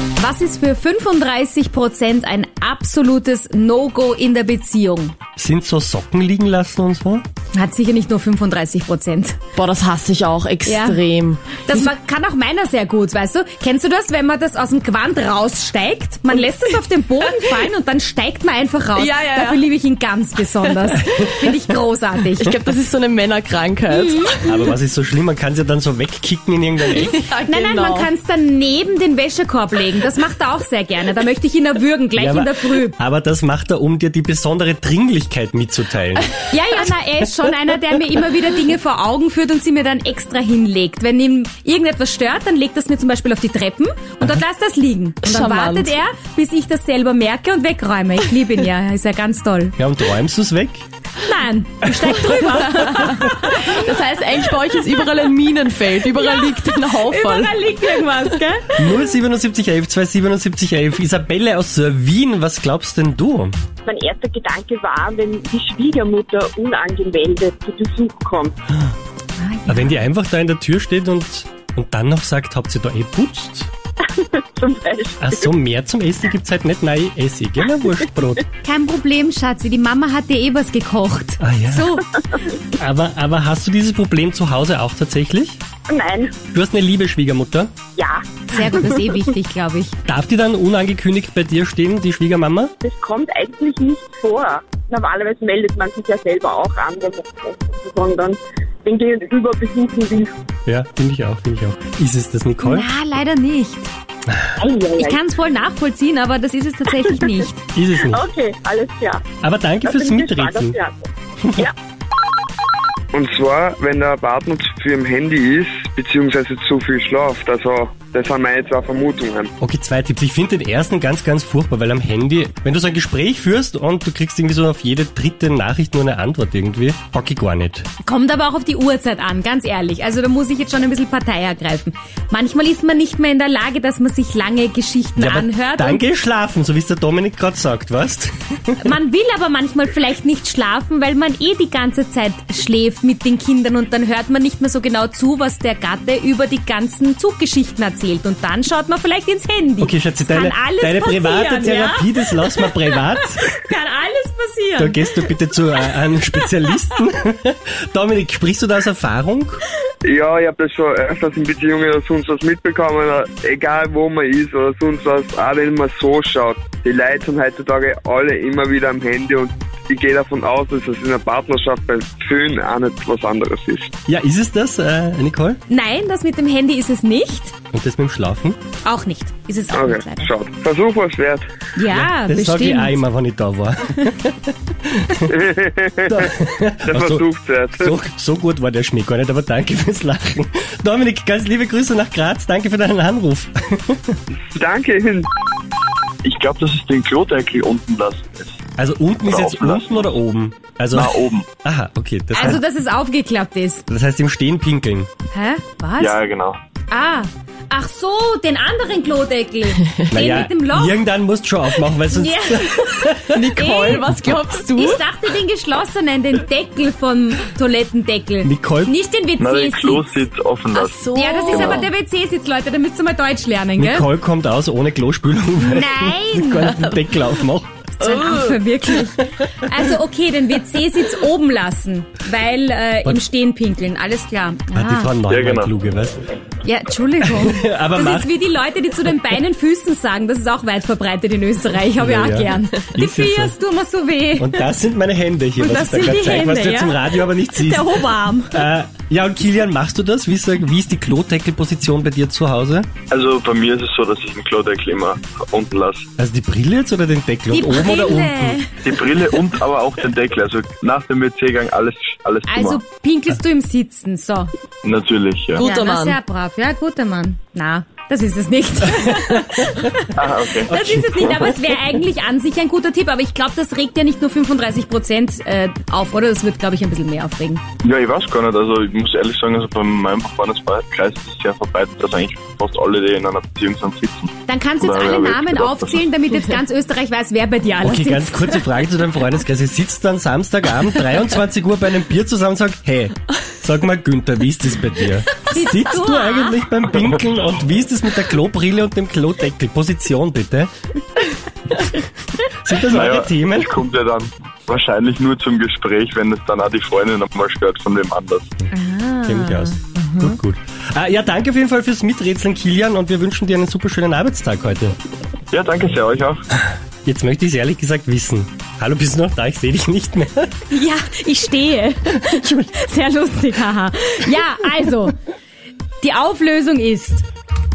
Was ist für 35% ein absolutes No-Go in der Beziehung? Sind so Socken liegen lassen und so? Hat sicher nicht nur 35%. Boah, das hasse ich auch extrem. Das ma- kann auch meiner sehr gut, weißt du? Kennst du das, wenn man das aus dem Quant raussteigt? Man lässt es auf den Boden fallen und dann steigt man einfach raus. Ja, ja, ja. Dafür liebe ich ihn ganz besonders. Finde ich großartig. Ich glaube, das ist so eine Männerkrankheit. Mhm. Aber was ist so schlimm? Man kann sie dann so wegkicken in irgendein Eck. Ja, genau. Nein, nein, man kann es dann neben den Wäschekorb legen. Das macht er auch sehr gerne. Da möchte ich ihn erwürgen, gleich Ja, in aber, der Früh. aber das macht er, um dir die besondere Dringlichkeit mitzuteilen. Ja, ja, na, er ist schon einer, der mir immer wieder Dinge vor Augen führt und sie mir dann extra hinlegt. Wenn ihm irgendetwas stört, dann legt er es mir zum Beispiel auf die Treppen und dort lässt er es liegen. Und dann Charmant. wartet er, bis ich das selber merke und wegräume. Ich liebe ihn ja, er ist ja ganz toll. Ja, und räumst du es weg? Nein, ich steig drüber. Das heißt, eigentlich bei euch ist überall ein Minenfeld. Überall liegt ein Haufen. Überall liegt irgendwas, gell? 07711 27711. Isabelle aus äh, Wien, was glaubst denn du? Mein erster Gedanke war, wenn die Schwiegermutter unangemeldet zu Besuch kommt. Aber wenn die einfach da in der Tür steht und, und dann noch sagt, habt ihr da eh putzt? Zum Beispiel. Ach so, mehr zum Essen gibt's halt nicht. Nein, ich esse gerne Wurstbrot. Kein Problem, Schatzi, die Mama hat dir eh was gekocht. Ah ja. So, Aber, aber hast du dieses Problem zu Hause auch tatsächlich? Nein, Du hast eine liebe Schwiegermutter. ja, sehr gut, das ist eh wichtig, glaube ich. Darf die dann unangekündigt bei dir stehen, die Schwiegermama? das kommt eigentlich nicht vor. Normalerweise meldet man sich ja selber auch an, wenn man sondern den Gegenüber besuchen will. Ja, finde ich auch, finde ich auch. Ist es das, Nicole? Na, leider nicht. Ich Eieiei. kann es voll nachvollziehen, aber das ist es tatsächlich nicht. Ist es nicht. Okay, alles klar. Aber danke Da fürs bin ich gespannt auf Mitreden. die Antwort. Und zwar, wenn der Partner zu viel im Handy ist, beziehungsweise zu viel schlaft. Also, das sind meine zwei Vermutungen. Okay, zwei Tipps. Ich finde den ersten ganz, ganz furchtbar, weil am Handy, wenn du so ein Gespräch führst und du kriegst irgendwie so auf jede dritte Nachricht nur eine Antwort irgendwie, bock ich gar nicht. Kommt aber auch auf die Uhrzeit an, ganz ehrlich. Also da muss ich jetzt schon ein bisschen Partei ergreifen. Manchmal ist man nicht mehr in der Lage, dass man sich lange Geschichten aber anhört. dann geh schlafen, so wie es der Dominik gerade sagt, weißt? Und man will aber manchmal vielleicht nicht schlafen, weil man eh die ganze Zeit schläft mit den Kindern und dann hört man nicht mehr so genau zu, was der Gatte über die ganzen Zuggeschichten erzählt. Und dann schaut man vielleicht ins Handy. Okay, Schatzi, Kann deine, alles deine passieren, private Therapie, Ja? das lassen wir privat. Kann alles Da passieren. gehst du bitte zu äh, einem Spezialisten. Dominik, sprichst du da aus Erfahrung? Ja, ich habe das schon öfters in Beziehungen oder sonst was mitbekommen. Egal wo man ist oder sonst was, auch wenn man so schaut. Die Leute sind heutzutage alle immer wieder am Handy und ich gehe davon aus, dass es in der Partnerschaft bei vielen auch nicht was anderes ist. Ja, ist es das, äh, Nicole? Nein, das mit dem Handy ist es nicht. Und das mit dem Schlafen? Auch nicht. Ist es auch Okay, nicht leider. schaut. Versuch was wert. Ja, Das sage ich auch bestimmt. immer, wenn ich da war. Der Ach so. Versuch zuerst. So, so gut war der Schmäh gar nicht, aber danke fürs Lachen. Dominik, ganz liebe Grüße nach Graz. Danke für deinen Anruf. Danke, hin. Ich glaube, das ist den Klodeckel unten lassen ist. Also unten ist Oder jetzt offen lassen. unten oder oben? Also, Na, oben. Aha, okay. Das, Also, heißt, dass es aufgeklappt ist. das heißt im Stehen pinkeln. Hä? Was? Ja, genau. Ah. Ach so, den anderen Klodeckel. den mit dem Loch. irgendwann musst du schon aufmachen, weil sonst... Ja, Nicole, was glaubst du? ich dachte den geschlossenen, den Deckel vom Toilettendeckel. Nicole- Nicht den Na, den WC-Sitz. Klositz offen lassen. so. Ja, das ist aber der WC-Sitz, Leute. Da müsst ihr mal Deutsch lernen, gell? Nicole kommt aus ohne Klospülung, weil Nein! ich gar nicht den Deckel aufmache. So ein Affe, wirklich. Also okay, den WC-Sitz oben lassen, weil äh, im Stehen pinkeln, alles klar. Ah, die Frau Neumann, genau. kluge, weißt du? Ja, Entschuldigung. Aber das mach- ist wie die Leute, die zu den Beinen Füßen sagen. Das ist auch weit verbreitet in Österreich. Habe Ja, ich auch ja. gern. Die Ist ja so. Fiers tun mir so weh. Und das sind meine Hände hier, Und was das ich sind da gerade die zeige, was Hände, du jetzt ja. im Radio aber nicht siehst. Der Oberarm. Äh, ja, und Kilian, machst du das? Wie ist, wie ist die Klodeckelposition bei dir zu Hause? Also bei mir ist es so, dass ich den Klodeckel immer unten lasse. Also die Brille jetzt oder den Deckel? Die und oben Brille. oder unten? Die Brille und aber auch den Deckel. Also nach dem WC-Gang alles, alles Also zu pinkelst du im Sitzen, so. machen. Natürlich, ja. Guter ja, na, Mann. sehr brav. Ja, guter Mann. Na, das ist es nicht. Ah, okay. Das ist es nicht, aber es wäre eigentlich an sich ein guter Tipp. Aber ich glaube, das regt ja nicht nur 35 Prozent äh, auf, oder? Das wird, glaube ich, ein bisschen mehr aufregen. Ja, ich weiß gar nicht. Also ich muss ehrlich sagen, also bei meinem Freundeskreis ist es sehr verbreitet, dass eigentlich fast alle, die in einer Beziehung sind, sitzen. Dann kannst du jetzt Nein, alle aber ich Namen glaub, das ist- aufzählen, damit jetzt ganz Österreich weiß, wer bei dir alles Okay, sitzt. ganz kurze Frage zu deinem Freundeskreis. Ihr sitzt dann Samstagabend 23 Uhr bei einem Bier zusammen und sagt, hey, Sag mal, Günther, wie ist das bei dir? Sitzt Sitzt du du auch? eigentlich beim Pinkeln und wie ist das mit der Klobrille und dem Klodeckel? Position bitte. Sind das eure Themen? das kommt ja dann wahrscheinlich nur zum Gespräch, wenn es dann auch die Freundin einmal stört von dem anders. Ah. Kenn mich aus. Mhm. Gut, gut. Äh, ja, danke auf jeden Fall fürs Miträtseln, Kilian, und wir wünschen dir einen super schönen Arbeitstag heute. Ja, danke sehr euch auch. Jetzt möchte ich es ehrlich gesagt wissen. Hallo, bist du noch da? Ich sehe dich nicht mehr. Ja, ich stehe. Sehr lustig, haha. Ja, also, die Auflösung ist.